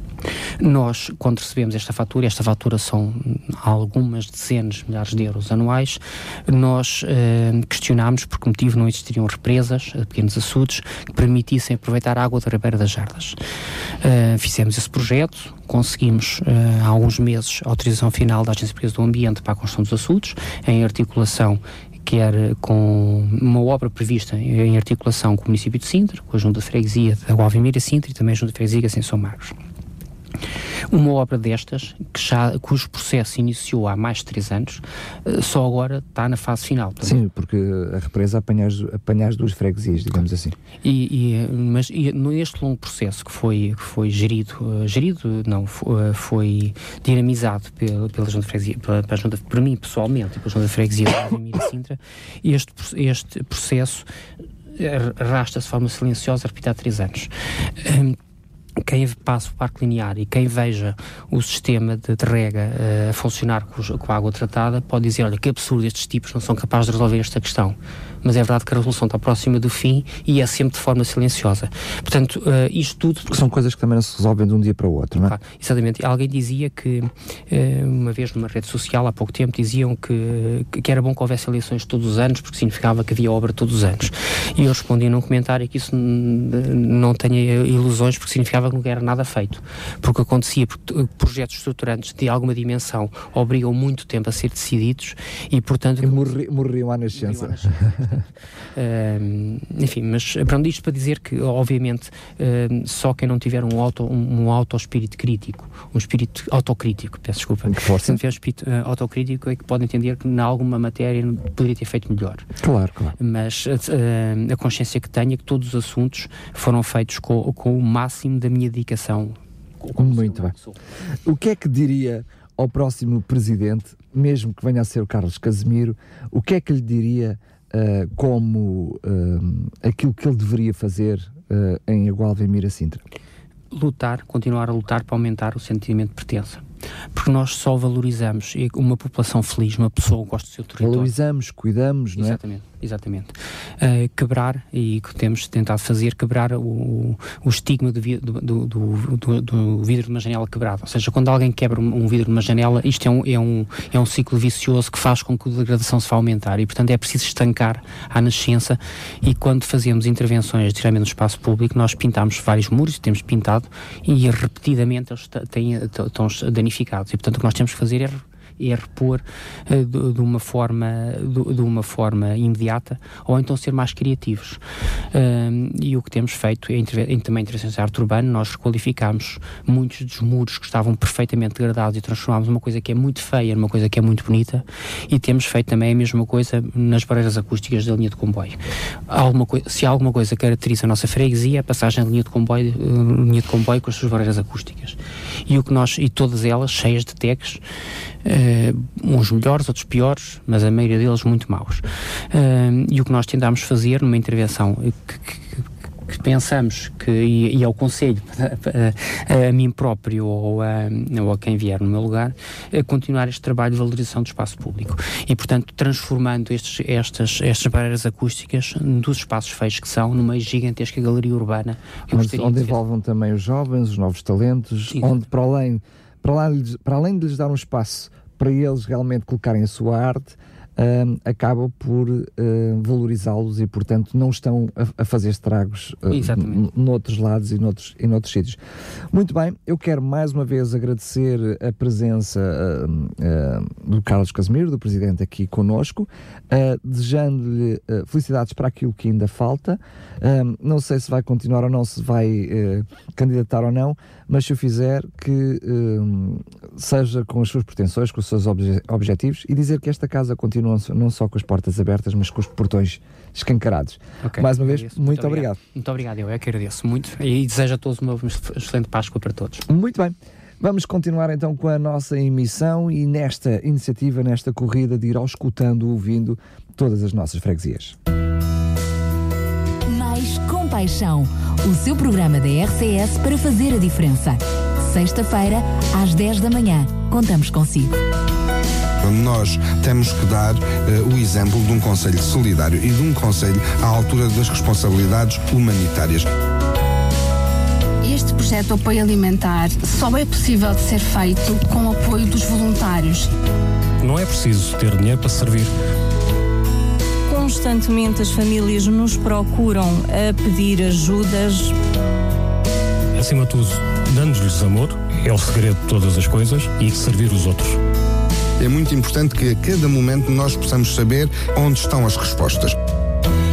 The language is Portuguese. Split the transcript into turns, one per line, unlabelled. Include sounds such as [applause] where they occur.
Nós, quando recebemos esta fatura, esta fatura são algumas dezenas de milhares de euros anuais, nós eh, questionámos por que motivo não existiriam represas, eh, pequenos açudes, que permitissem aproveitar a água da Ribeira das Jardas. Uh, fizemos esse projeto, conseguimos uh, há alguns meses a autorização final da Agência Portuguesa do Ambiente para a construção dos açudes, em articulação quer com uma obra prevista em articulação com o município de Sintra, com a Junta de Freguesia da Gualvimira Sintra e também a Junta de Freguesia de São Magos. Uma obra destas, que já, cujo processo iniciou há mais de três anos, eh, só agora está na fase final.
Também. Sim, porque a represa apanha as, apanha as duas freguesias, digamos assim.
E, e, mas e, neste longo processo que foi, que foi gerido, uh, gerido, não, foi, uh, foi dinamizado pela, pela Junta de Freguesia, pela, pela junta, por mim pessoalmente, pela Junta de Freguesia Mira Sintra, este, este processo arrasta-se de forma silenciosa, repito, há três anos. Um, quem passa o parque linear e quem veja o sistema de, de rega uh, funcionar com, com, a água tratada pode dizer, olha, que absurdo, estes tipos não são capazes de resolver esta questão mas é verdade que a resolução está próxima do fim e é sempre de forma silenciosa. Portanto, uh, isto tudo.
Porque são coisas que também não se resolvem de um dia para o outro, não é?
Claro, exatamente. Alguém dizia que, uh, uma vez numa rede social, há pouco tempo, diziam que, que era bom que houvesse eleições todos os anos, porque significava que havia obra todos os anos. E eu respondi num comentário que isso não tenha ilusões, porque significava que não era nada feito. Porque acontecia, porque projetos estruturantes de alguma dimensão obrigam muito tempo a ser decididos e, portanto.
E morri, morriam à nascença. Morriam à nascença [laughs] [laughs]
uh, enfim, mas pronto, isto para dizer que, obviamente, uh, só quem não tiver um auto, um, um auto espírito crítico, um espírito autocrítico, peço desculpa,
se
não tiver um espírito uh, autocrítico é que pode entender que, em alguma matéria, poderia ter feito melhor.
Claro, claro.
Mas uh, a consciência que tenho é que todos os assuntos foram feitos com, com o máximo da minha dedicação.
Muito bem. O que é que diria ao próximo presidente, mesmo que venha a ser o Carlos Casemiro, o que é que lhe diria uh, como uh, aquilo que ele deveria fazer uh, em Agualva e Mira Sintra?
Lutar, continuar a lutar para aumentar o sentimento de pertença porque nós só valorizamos uma população feliz, uma pessoa que gosta do seu território.
Valorizamos, cuidamos, não
é? Exatamente, exatamente. Uh, quebrar, e que temos tentado fazer, quebrar o, o estigma do, do, do, do, vidro de uma janela quebrado. Ou seja, quando alguém quebra um vidro de uma janela, isto é um, é um, é um ciclo vicioso que faz com que a degradação se vá aumentar e, portanto, é preciso estancar à nascença e quando fazemos intervenções diretamente no espaço público, nós pintamos vários muros, temos pintado e repetidamente eles têm, estão danificados. E, portanto, o que nós temos que fazer é é repor uh, de, de, uma forma de, de, uma forma imediata ou então ser mais criativos. E o que temos feito em, em também intervenções de arte urbana nós requalificámos muitos dos muros que estavam perfeitamente degradados e transformámos uma coisa que é muito feia numa coisa que é muito bonita. E temos feito também a mesma coisa nas barreiras acústicas da linha de comboio. Alguma se alguma coisa caracteriza a nossa freguesia é a passagem da linha de comboio, uh, linha de comboio com as suas barreiras acústicas. E o que nós e todas elas cheias de techs uh, uns melhores, outros piores, mas a maioria deles muito maus. Uh, e o que nós tentámos fazer numa intervenção que, que que pensamos que, e, e ao Conselho, [laughs] a, a, mim próprio ou a, ou a quem vier no meu lugar, a continuar este trabalho de valorização do espaço público. E, portanto, transformando estes, estas, estas barreiras acústicas dos espaços feios que são numa gigantesca galeria urbana.
Onde, onde envolvam também os jovens, os novos talentos, Sim. onde para além para, lá, para além de lhes dar um espaço para eles realmente colocarem a sua arte, uh, acaba por uh, valorizá-los e, portanto, não estão a, a fazer estragos uh, noutros lados e noutros, e noutros sítios. Muito bem, eu quero mais uma vez agradecer a presença do Carlos Casimiro, do Presidente, aqui conosco, desejando-lhe felicidades para aquilo que ainda falta. não sei se vai continuar ou não, se vai candidatar ou não, mas se o fizer, que seja com as suas pretensões, com os seus obje objetivos e dizer que esta casa continua não só com as portas abertas, mas com os portões escancarados. Okay, Mais uma vez, muito, muito obrigado.
obrigado. Muito obrigado, eu é que agradeço muito e desejo a todos uma excelente Páscoa para todos.
Muito bem. Vamos continuar então com a nossa emissão e nesta iniciativa, nesta corrida de ir auscultando, ouvindo todas as nossas freguesias.
Mais compaixão, o seu programa da RCS para fazer a diferença. Sexta-feira, às 10 da manhã. Contamos consigo.
Nós temos que dar uh, o exemplo de um Conselho solidário e de um Conselho à altura das responsabilidades humanitárias.
Este projeto de apoio alimentar só é possível de ser feito com o apoio dos voluntários.
Não é preciso ter dinheiro para servir.
Constantemente as famílias nos procuram a pedir ajudas.
Acima de tudo, dando-lhes amor, é o segredo de todas as coisas, e servir os outros.
É muito importante que a cada momento nós possamos saber onde estão as respostas.